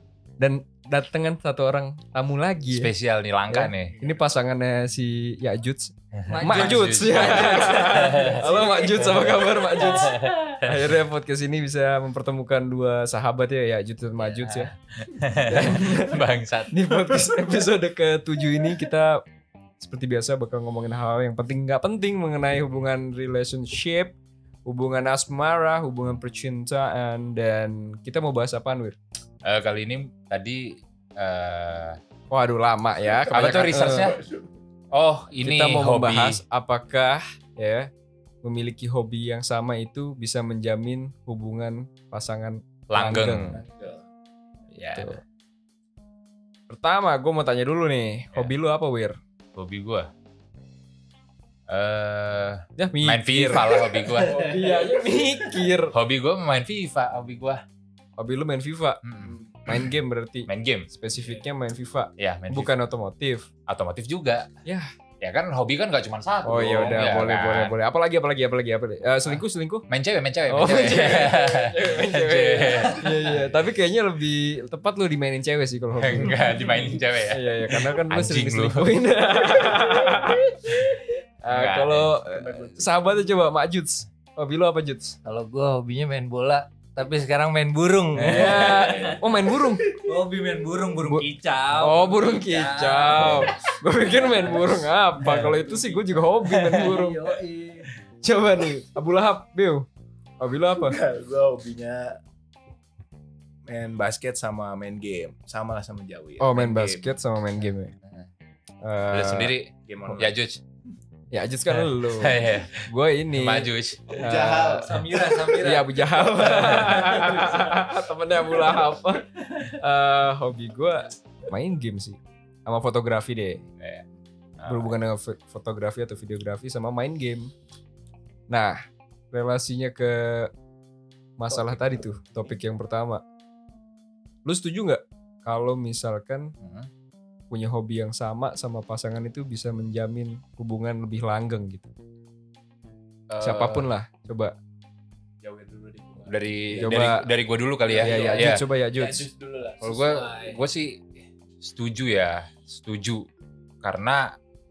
Dan datangan satu orang tamu lagi. ya. Spesial nih langka Ya. nih. Ini pasangannya si Ya Yakjud. Mak Makjud. Juts. Ya. Halo Makjud, apa kabar Makjud? Akhirnya podcast ini bisa mempertemukan dua sahabat ya, Yakjud dan Makjud ya. Iya. Bangsat. Di podcast episode ke-7 ini kita seperti biasa bakal ngomongin hal yang penting nggak penting mengenai hubungan relationship, hubungan asmara, hubungan percintaan dan kita mau bahas apa Wir? Eh, kali ini tadi eh Waduh lama ya. apa tuh kebanyakan- researchnya? Oh, Eh, eh, ini kita mau hobi. membahas apakah ya memiliki hobi yang sama itu bisa menjamin hubungan pasangan Nah, langgeng. Ya, Tuh. Pertama, gue mau tanya dulu Ya. nih, hobi lu apa Wir? hobi gua. Eh, Ya main mikir. FIFA lah hobi gua. Hobi aja mikir. hobi gua main FIFA, hobi gua. Hobi lu main FIFA. Mm-mm. main game berarti Main game. spesifiknya main FIFA Ya, main bukan otomotif FIFA. otomotif juga. Ya. Ya kan hobi kan gak cuma satu. oh ya udah ya boleh kan? boleh boleh apalagi apalagi apalagi apalagi Eh, selingkuh selingkuh Main cewek, main cewek, Oh, main cewek. Main cewek. iya iya tapi kayaknya lebih tepat lu dimainin cewek sih kalau hobi lu. Enggak, dimainin cewek ya. iya iya karena kan lu sering Anjing lu. diselingkuhin Ah, Enggak, iya. kalau eh, sahabatnya coba Mak Juts hobi lu apa Juts Kalau gue hobinya main bola, tapi sekarang main Iya. burung. Eh, Ya. oh main burung Hobi main burung, burung Bu- kicau. oh burung kicau gue pikir main burung Iya. apa kalau itu sih gue juga hobi main burung Yoi. coba nih Abu Lahab Bill hobi lu apa gue hobinya main basket sama main game. Sama lah sama Jawi. Oh main game. basket sama main game ya. Eh, Lu sendiri Game online. ya Juj. Ya Ajis kan lu. Hehe. Iya, Gue ini. Iya. Sama Juj. eh, Samira, Samira. Iya Abu Jahal. Temennya Abu Lahab. Eh, hobi gue main game sih. Sama fotografi deh. Iya. Berhubungan dengan fo- fotografi atau videografi sama main game. Nah relasinya ke masalah tadi tuh. Topik yang pertama. Lu setuju nggak kalau misalkan Hmm. punya hobi yang sama sama pasangan itu bisa menjamin hubungan lebih langgeng gitu. Eh, Siapapun lah, coba. Jawi dulu deh. gua. dari Coba- dari dari gua dulu kali ya. ya, ya, Jud, Iya. coba ya, Jud. Lanjut dulu lah. Kalau gue, gue sih setuju ya, setuju. Karena